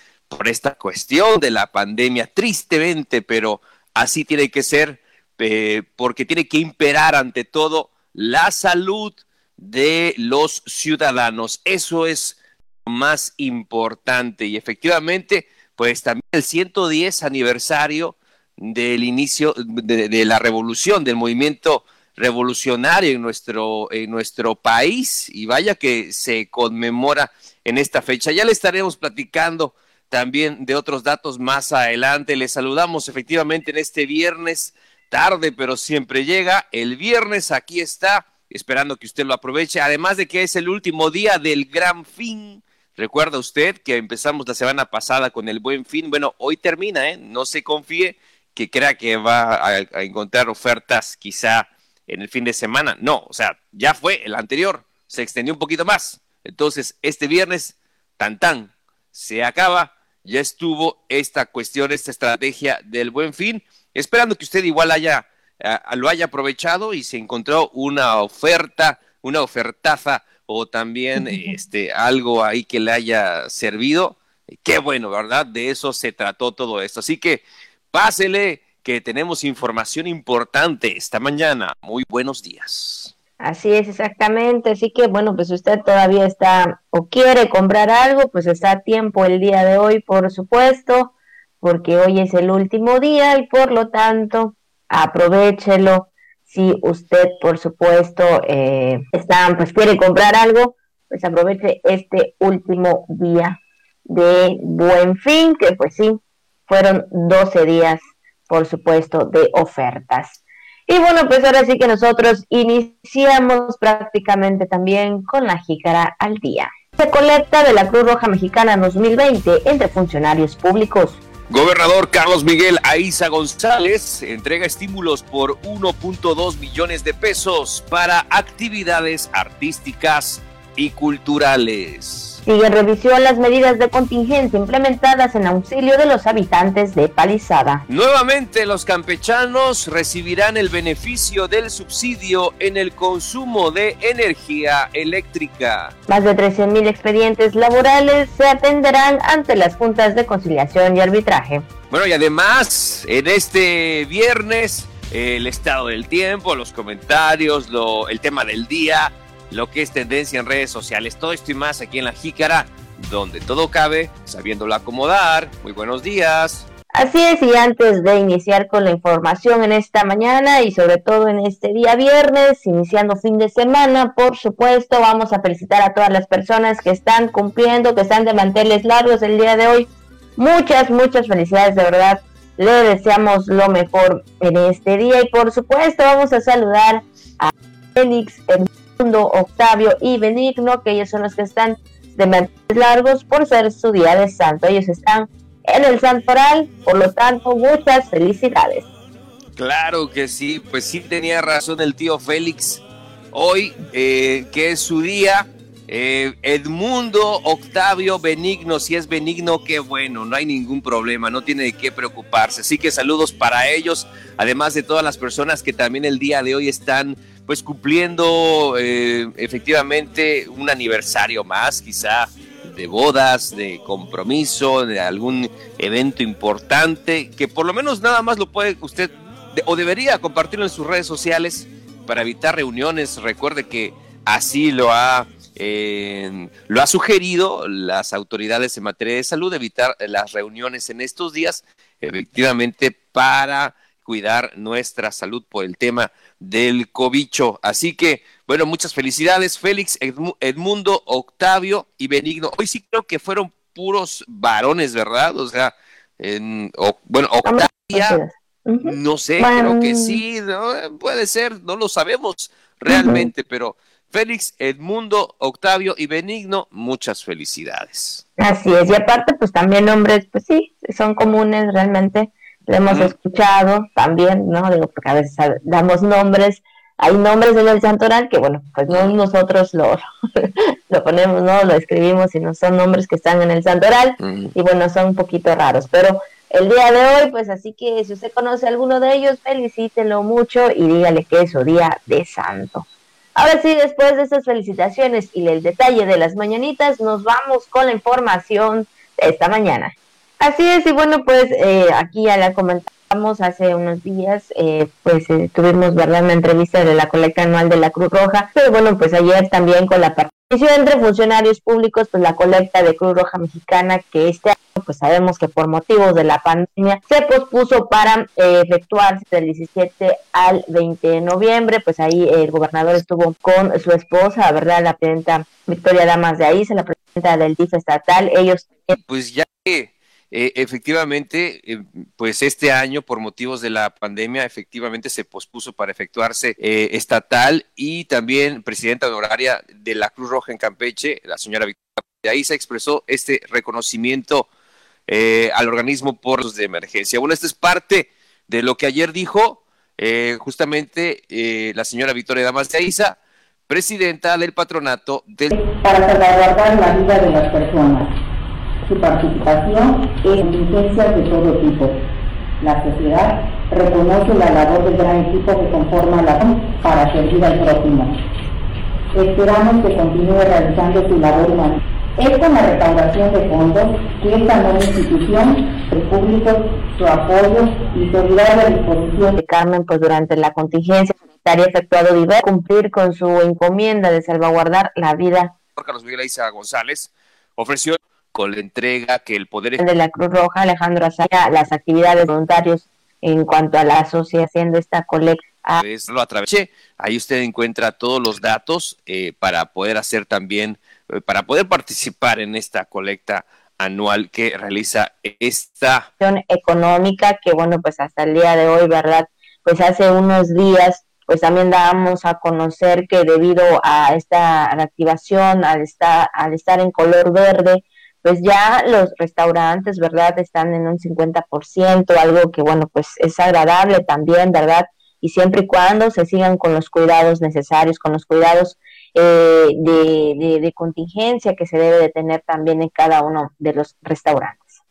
por esta cuestión de la pandemia, tristemente, pero así tiene que ser, eh, porque tiene que imperar ante todo la salud de los ciudadanos. Eso es lo más importante y efectivamente, pues también el 110 aniversario del inicio de, de la revolución, del movimiento revolucionario en nuestro, en nuestro país y vaya que se conmemora en esta fecha. Ya le estaremos platicando también de otros datos más adelante. Les saludamos efectivamente en este viernes, tarde, pero siempre llega. El viernes aquí está, esperando que usted lo aproveche, además de que es el último día del gran fin. Recuerda usted que empezamos la semana pasada con el buen fin. Bueno, hoy termina, ¿eh? No se confíe que crea que va a, a encontrar ofertas quizá en el fin de semana. No, o sea, ya fue el anterior, se extendió un poquito más. Entonces, este viernes, tan tan, se acaba ya estuvo esta cuestión, esta estrategia del buen fin, esperando que usted igual haya, lo haya aprovechado y se encontró una oferta, una ofertaza o también este, algo ahí que le haya servido. Qué bueno, ¿verdad? De eso se trató todo esto. Así que pásele que tenemos información importante esta mañana. Muy buenos días. Así es, exactamente. Así que, bueno, pues usted todavía está o quiere comprar algo, pues está a tiempo el día de hoy, por supuesto, porque hoy es el último día y por lo tanto, aprovechelo. Si usted, por supuesto, eh, está, pues quiere comprar algo, pues aproveche este último día de buen fin, que pues sí, fueron 12 días, por supuesto, de ofertas. Y bueno, pues ahora sí que nosotros iniciamos prácticamente también con la jícara al día. Se colecta de la Cruz Roja Mexicana 2020 entre funcionarios públicos. Gobernador Carlos Miguel Aiza González entrega estímulos por 1.2 millones de pesos para actividades artísticas y culturales. Sigue revisión las medidas de contingencia implementadas en auxilio de los habitantes de Palizada. Nuevamente los campechanos recibirán el beneficio del subsidio en el consumo de energía eléctrica. Más de 13.000 expedientes laborales se atenderán ante las juntas de conciliación y arbitraje. Bueno, y además, en este viernes, el estado del tiempo, los comentarios, lo, el tema del día lo que es tendencia en redes sociales. Todo esto y más aquí en La Jícara, donde todo cabe, sabiéndolo acomodar. Muy buenos días. Así es, y antes de iniciar con la información en esta mañana y sobre todo en este día viernes, iniciando fin de semana, por supuesto, vamos a felicitar a todas las personas que están cumpliendo, que están de manteles largos el día de hoy. Muchas, muchas felicidades, de verdad. Le deseamos lo mejor en este día y por supuesto vamos a saludar a Félix Octavio y Benigno, que ellos son los que están de meses largos por ser su día de santo. Ellos están en el santoral, por lo tanto, muchas felicidades. Claro que sí, pues sí tenía razón el tío Félix. Hoy, eh, que es su día, eh, Edmundo Octavio Benigno, si es benigno, qué bueno, no hay ningún problema, no tiene de qué preocuparse. Así que saludos para ellos, además de todas las personas que también el día de hoy están pues cumpliendo eh, efectivamente un aniversario más, quizá de bodas, de compromiso, de algún evento importante, que por lo menos nada más lo puede usted o debería compartirlo en sus redes sociales para evitar reuniones. Recuerde que así lo ha lo ha sugerido las autoridades en materia de salud, evitar las reuniones en estos días, efectivamente para cuidar nuestra salud por el tema del cobicho. Así que, bueno, muchas felicidades, Félix, Edmundo, Octavio y Benigno. Hoy sí creo que fueron puros varones, ¿verdad? O sea, en, bueno, Octavia, no sé, creo que sí, puede ser, no lo sabemos realmente, pero Félix, Edmundo, Octavio y Benigno, muchas felicidades. Así es, y aparte, pues también nombres, pues sí, son comunes realmente, lo hemos escuchado también, ¿no? Digo, porque a veces damos nombres, hay nombres en el santoral que, bueno, pues no nosotros lo, lo ponemos, ¿no? Lo escribimos y no son nombres que están en el santoral, y bueno, son un poquito raros, pero el día de hoy, pues así que si usted conoce a alguno de ellos, felicítelo mucho y dígale que es su día de santo. Ahora sí, después de estas felicitaciones y el detalle de las mañanitas, nos vamos con la información de esta mañana. Así es, y bueno, pues eh, aquí ya la comentamos hace unos días, eh, pues eh, tuvimos, ¿verdad?, una entrevista de la colecta anual de la Cruz Roja, pero bueno, pues ayer también con la participación entre funcionarios públicos, pues la colecta de Cruz Roja Mexicana, que este año, pues sabemos que por motivos de la pandemia se pospuso para efectuarse del 17 al 20 de noviembre, pues ahí el gobernador estuvo con su esposa, ¿verdad?, la presidenta Victoria Damas de ahí, se la presidenta del DIF estatal, ellos... Pues ya que eh, efectivamente, eh, pues este año, por motivos de la pandemia, efectivamente se pospuso para efectuarse eh, estatal y también presidenta honoraria de la Cruz Roja en Campeche, la señora Victoria. De ahí expresó este reconocimiento al organismo por los de emergencia. Bueno, esto es parte de lo que ayer dijo justamente la señora Victoria Damas de Aiza, presidenta del patronato del... Para salvaguardar la vida de las personas su participación en contingencias de todo tipo. La sociedad reconoce la labor del gran equipo que conforma la para servir al próximo. Esperamos que continúe realizando su labor humana. Es con la recaudación de fondos que esta nueva institución, el público, su apoyo y solidaria disposición de Carmen, pues durante la contingencia sanitaria efectuado diverso, cumplir con su encomienda de salvaguardar la vida. Carlos Miguel Isa González ofreció con la entrega que el Poder de la Cruz Roja, Alejandro Azaya, las actividades voluntarios en cuanto a la asociación de esta colecta. Lo atraveché, ahí usted encuentra todos los datos eh, para poder hacer también, eh, para poder participar en esta colecta anual que realiza esta económica que bueno pues hasta el día de hoy verdad pues hace unos días pues también dábamos a conocer que debido a esta reactivación al estar al estar en color verde pues ya los restaurantes, ¿verdad? Están en un 50%, algo que, bueno, pues es agradable también, ¿verdad? Y siempre y cuando se sigan con los cuidados necesarios, con los cuidados eh, de, contingencia que se debe de tener también en cada uno de los restaurantes.